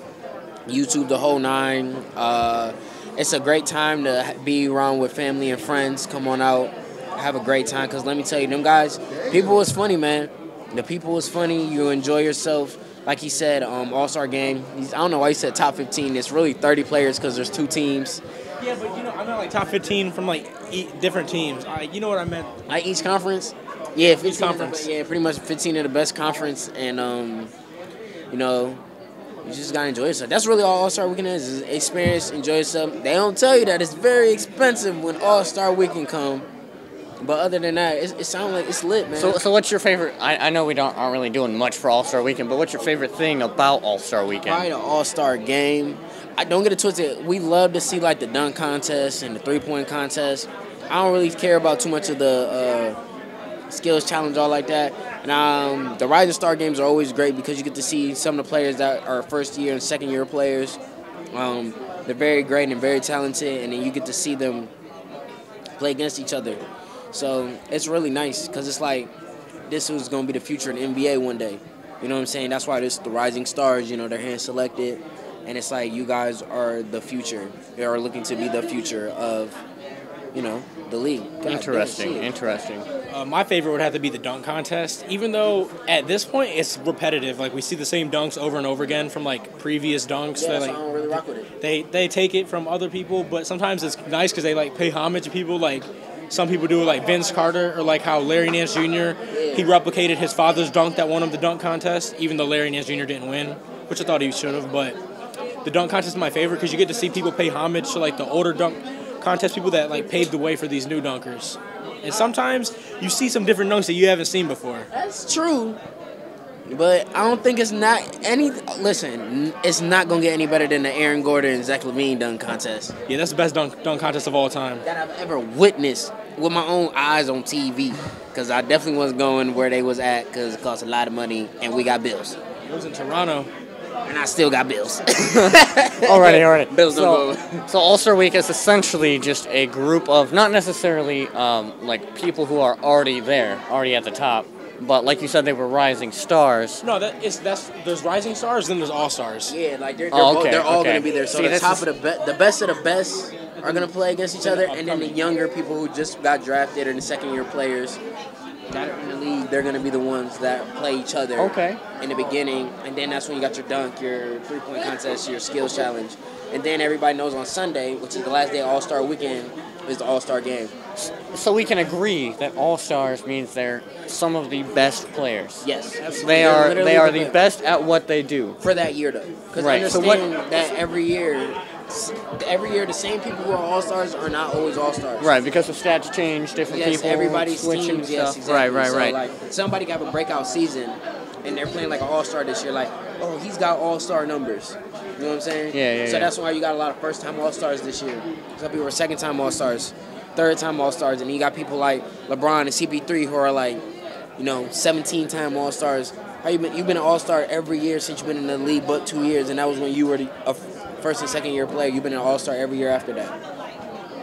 YouTube, the whole nine. Uh, it's a great time to be around with family and friends. Come on out, have a great time. Cause let me tell you, them guys, people was funny, man. The people was funny. You enjoy yourself. Like he said, um, All Star game. He's, I don't know why he said top 15. It's really 30 players because there's two teams. Yeah, but you know, I meant like top 15 from like e- different teams. I, you know what I meant? Like each conference. Yeah, 15 of the- conference. yeah, pretty much 15 of the best conference, and um, you know, you just gotta enjoy yourself. That's really all All Star Weekend is: is experience, enjoy yourself. They don't tell you that it's very expensive when All Star Weekend come, but other than that, it, it sounds like it's lit, man. So, so what's your favorite? I, I know we don't aren't really doing much for All Star Weekend, but what's your favorite thing about All Star Weekend? Probably the All Star game. I don't get it twisted. We love to see like the dunk contest and the three point contest. I don't really care about too much of the uh, skills challenge, all like that. And um, the Rising Star games are always great because you get to see some of the players that are first year and second year players. Um, they're very great and very talented, and then you get to see them play against each other. So it's really nice because it's like this is going to be the future in NBA one day. You know what I'm saying? That's why this the Rising Stars. You know they're hand selected, and it's like you guys are the future. They are looking to be the future of, you know, the league. God Interesting. Interesting. Uh, my favorite would have to be the dunk contest, even though at this point it's repetitive. Like we see the same dunks over and over again from like previous dunks. Yeah, so I don't really rock with it. they they take it from other people, but sometimes it's nice because they like pay homage to people. Like some people do it, like Vince Carter, or like how Larry Nance Jr. He replicated his father's dunk that won him the dunk contest, even though Larry Nance Jr. didn't win, which I thought he should have. But the dunk contest is my favorite because you get to see people pay homage to like the older dunk contest people that like paved the way for these new dunkers. And sometimes you see some different dunks that you haven't seen before. That's true. But I don't think it's not any. Listen, it's not gonna get any better than the Aaron Gordon and Zach LaVine dunk contest Yeah, that's the best dunk dunk contest of all time. that I've ever witnessed with my own eyes on TV. Cause I definitely was going where they was at, cause it cost a lot of money, and we got bills, It was in Toronto. And I still got bills. Alrighty, alrighty. Bills so, don't so All Star Week is essentially just a group of not necessarily um, like people who are already there, already at the top, but like you said, they were rising stars. No, that is that's there's rising stars, then there's all stars. yeah, like they're, they're, Oh, all- okay, they're all okay. gonna be there. So See, the top is- of the be- the best of the best are gonna play against each other, and then the younger people who just got drafted or the second year players that are in the league, they're gonna be the ones that play each other. Okay. In the beginning, and then that's when you got your dunk, your three point contest, your skills challenge, and then everybody knows on Sunday, which is the last day of All Star Weekend, is the All Star game. So we can agree that all stars means they're some of the best players. Yes, They They're they are the best at what they do. for that year though. Because Right, so understand what- that every year, every year the same people who are all stars are not always all stars. Right, because the stats change, different Yes, people everybody's switching teams. Yes, exactly. Right, right, so, right. Like somebody got a breakout season, and they're playing like an all star this year. Like, oh, he's got all star numbers. You know what I'm saying? Yeah, yeah, So yeah. that's why you got a lot of first time all stars this year. Some people are second time all stars, third time all stars, and you got people like LeBron and CP3 who are like, you know, 17 time all stars. How you been? You've been an all star every year since you've been in the league, but two years, and that was when you were the, a first and second year player. You've been an all star every year after that.